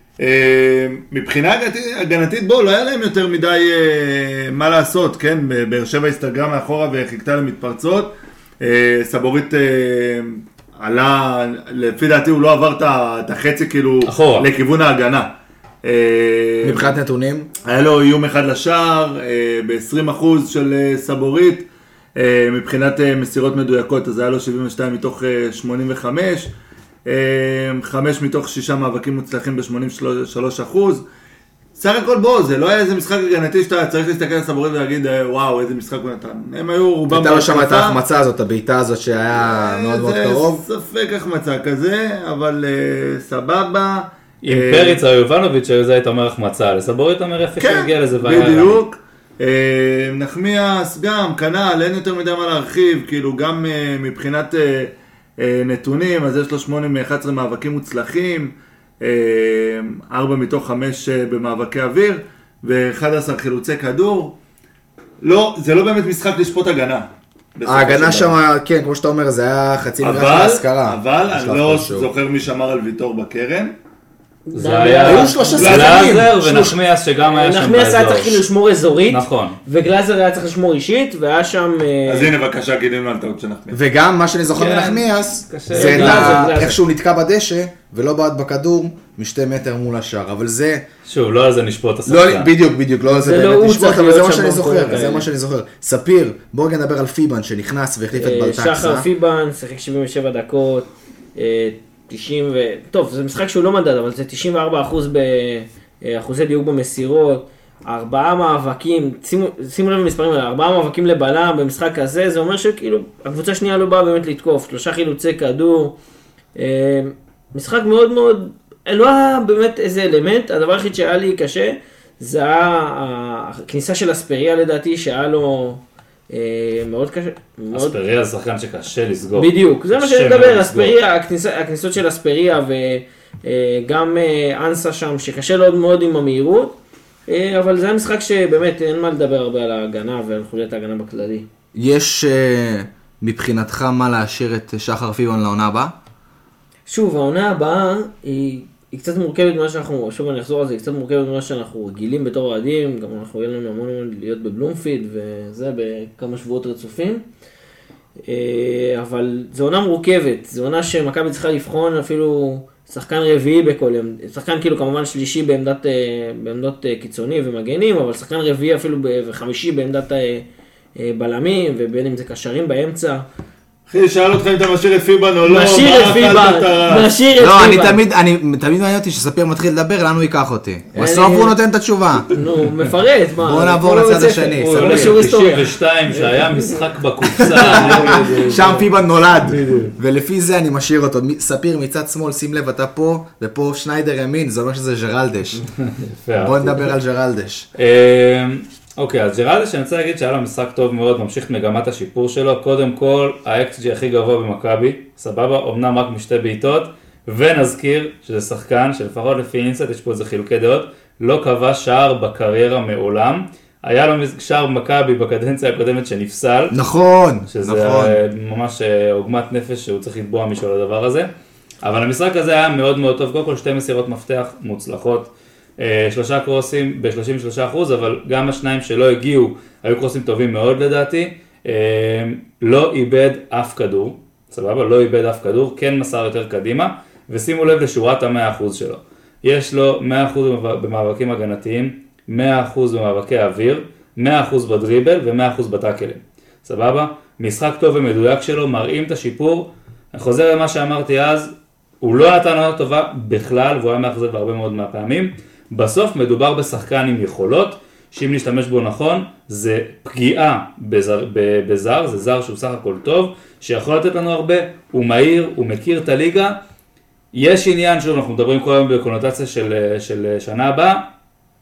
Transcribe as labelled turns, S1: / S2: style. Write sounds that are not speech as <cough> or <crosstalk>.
S1: אה, מבחינה הגנתי- הגנתית, בואו, לא היה להם יותר מדי אה, מה לעשות, כן? באר שבע הסתגרה מאחורה וחיכתה למתפרצות. אה, סבורית אה, עלה, לפי דעתי הוא לא עבר את ה- את החצי כאילו,
S2: אחורה.
S1: לכיוון ההגנה. אה,
S3: מבחינת נתונים,
S1: היה לו איום אחד לשער, ב-20% של אה, סבורית, אה, מבחינת אה, מסירות מדויקות, אז היה לו 72 מתוך אה, 85, 5 מתוך 6 מאבקים מוצלחים ב-83%. סך הכל בוא, זה לא היה איזה משחק הגנתי שאתה צריך להסתכל על סבורית ולהגיד, אה, וואו, איזה משחק הוא נתן. הם היו רובם...
S3: הייתה לו שם לא את
S1: בהתקפה.
S3: ההחמצה הזאת, הבעיטה הזאת שהיה מאוד מאוד קרוב.
S1: אה, זה ספק החמצה כזה, אבל אה, סבבה.
S2: אם
S1: אה,
S2: פריץ או יובנוביץ' היו זה היית אומר החמצה, לסבורי אתה אומר יפה
S1: כן,
S2: שהגיע לזה והיה רע.
S1: בדיוק. אה, נחמיאס גם, כנ"ל, אין יותר מדי מה להרחיב, כאילו גם אה, מבחינת אה, אה, נתונים, אז יש לו 8 מ-11 מאבקים מוצלחים, 4 מתוך 5 במאבקי אוויר, ו-11 חילוצי כדור. לא, זה לא באמת משחק לשפוט הגנה. בסופו של דבר.
S3: ההגנה שם, כן, כמו שאתה אומר, זה היה חצי מגרש
S1: אבל,
S3: להשכרה.
S1: אבל
S3: בשלב
S1: אני לא
S3: כלשהו.
S1: זוכר מי שמר על ויטור בקרן.
S2: זה היה
S3: היו שלושה שחקנים.
S2: גלאזר
S4: שלוש-
S2: ונחמיאס שגם היה שם
S4: נחמיאס היה צריך כאילו לשמור אזורית,
S2: נכון.
S4: וגלאזר היה צריך לשמור אישית, והיה שם... אה,
S1: אז הנה בבקשה גילינו על טעות של נחמיאס.
S3: וגם מה שאני זוכר
S2: כן,
S3: מנחמיאס,
S2: קשה.
S3: זה את
S4: גלאזר,
S3: ה-
S4: גלאזר.
S3: איך שהוא נתקע בדשא ולא בעט בכדור משתי מטר מול השער, אבל זה,
S2: שוב, לא על זה נשפוט את
S3: לא,
S2: השחקן.
S3: בדיוק, בדיוק, לא על זה
S4: נכון. זה לא
S3: באמת
S4: הוא
S3: לשפוט,
S4: צריך
S3: אבל זה
S4: להיות
S3: מה
S4: שם
S3: שאני
S4: במקומות
S3: זוכר, זה
S4: האלה.
S3: מה שאני זוכר. ספיר, בואו רגע נדבר על פיבן שנכנס והחליף את
S4: אה,
S3: בלטקסה.
S4: שחר פיבן, שיחק 77 דקות, אה, 90 ו... טוב, זה משחק שהוא לא מדד, אבל זה 94 אחוז באחוזי דיוק במסירות, ארבעה מאבקים, שימו שימו לב למספרים האלה, ארבעה מאבקים לבלם במשחק הזה, זה אומר שכאילו, הקבוצה השנייה לא באה באמת לתקוף, שלושה חילוצי כדור, אה, משחק מאוד מאוד, לא היה באמת איזה אלמנט, הדבר היחיד שהיה לי קשה, זה היה הכניסה של אספריה לדעתי, שהיה לו אה, מאוד קשה, מאוד
S2: אספריה זה שחקן שקשה לסגור.
S4: בדיוק, זה מה
S2: קשה
S4: שאני
S2: מאוד
S4: מדבר,
S2: לסגור.
S4: אספריה, הכניסה- הכניסות של אספריה וגם אה, אנסה שם, שקשה לו עוד מאוד עם המהירות, אה, אבל זה היה משחק שבאמת אין מה לדבר הרבה על ההגנה ועל חוליית ההגנה בכללי.
S3: יש אה, מבחינתך מה להשאיר את שחר פיבן לעונה הבאה?
S4: שוב, העונה הבאה היא, היא קצת מורכבת ממה שאנחנו, שוב אני אחזור על זה, היא קצת מורכבת ממה שאנחנו רגילים בתור אוהדים, גם אנחנו, יהיה לנו המון המון להיות בבלומפילד וזה, בכמה שבועות רצופים. אה, אבל זו עונה מורכבת, זו עונה שמכבי צריכה לבחון אפילו שחקן רביעי בכל יום, שחקן כאילו כמובן שלישי בעמדת, אה, בעמדות אה, קיצוני ומגנים, אבל שחקן רביעי אפילו ב- וחמישי בעמדת אה, אה, בלמים, ובין אם זה קשרים באמצע.
S1: אחי, שאל אותך אם אתה משאיר את פיבן או לא,
S4: נשאיר
S1: מה
S4: את פיבן,
S1: אכלת את הרע?
S4: נשאיר את פיבן.
S3: לא, אני תמיד, אני, תמיד מעניין אותי שספיר מתחיל לדבר, לאן הוא ייקח אותי.
S4: אה,
S3: בסוף הוא נותן את התשובה.
S4: נו, הוא מפרט, מה.
S3: בוא נעבור
S4: כל
S3: לצד
S4: הבית
S3: השני,
S4: ספר.
S3: הוא
S4: כל
S3: הולך
S4: השיעור היסטוריה.
S2: 92 שהיה משחק
S4: <laughs>
S2: בקופסה.
S3: שם פיבן נולד. ולפי זה אני משאיר אותו. מ- ספיר מצד שמאל, שים לב, אתה פה, ופה שניידר ימין, זה אומר שזה ג'רלדש.
S2: יפה.
S3: בוא נדבר על ג'רלדש.
S2: אמ, אוקיי, אז ג'רלדש, אני רוצה להגיד שהיה לו משחק טוב מאוד, ממשיך את מגמת השיפור שלו. קודם כל, האקסג'י הכי גבוה במכבי, סבבה, אמנם רק משתי בעיטות. ונזכיר שזה שחקן שלפחות לפי אינסט, יש פה איזה חילוקי דעות, לא כבש שער בקריירה מעולם. היה לו שער במכבי בקדנציה הקודמת שנפסל.
S3: נכון,
S2: שזה
S3: נכון.
S2: אה, ממש אה, עוגמת נפש שהוא צריך לתבוע מישהו על הדבר הזה. אבל המשחק הזה היה מאוד מאוד טוב, קודם כל שתי מסירות מפתח מוצלחות, אה, שלושה קרוסים ב-33 אחוז, אבל גם השניים שלא הגיעו היו קרוסים טובים מאוד לדעתי. אה, לא איבד אף כדור, סבבה? לא איבד אף כדור, כן מסר יותר קדימה, ושימו לב לשורת המאה אחוז שלו. יש לו 100% במאבקים הגנתיים, 100% במאבקי האוויר, 100% בדריבל ו-100% בטאקלים. סבבה? משחק טוב ומדויק שלו, מראים את השיפור. אני חוזר למה שאמרתי אז, הוא לא נתן עונה טובה בכלל, והוא היה מאכזב הרבה מאוד מהפעמים. בסוף מדובר בשחקן עם יכולות, שאם נשתמש בו נכון, זה פגיעה בזר, ב- בזר, זה זר שהוא סך הכל טוב, שיכול לתת לנו הרבה, הוא מהיר, הוא מכיר את הליגה. יש עניין, שוב, אנחנו מדברים כל היום בקונוטציה של, אה, של אה, שנה הבאה,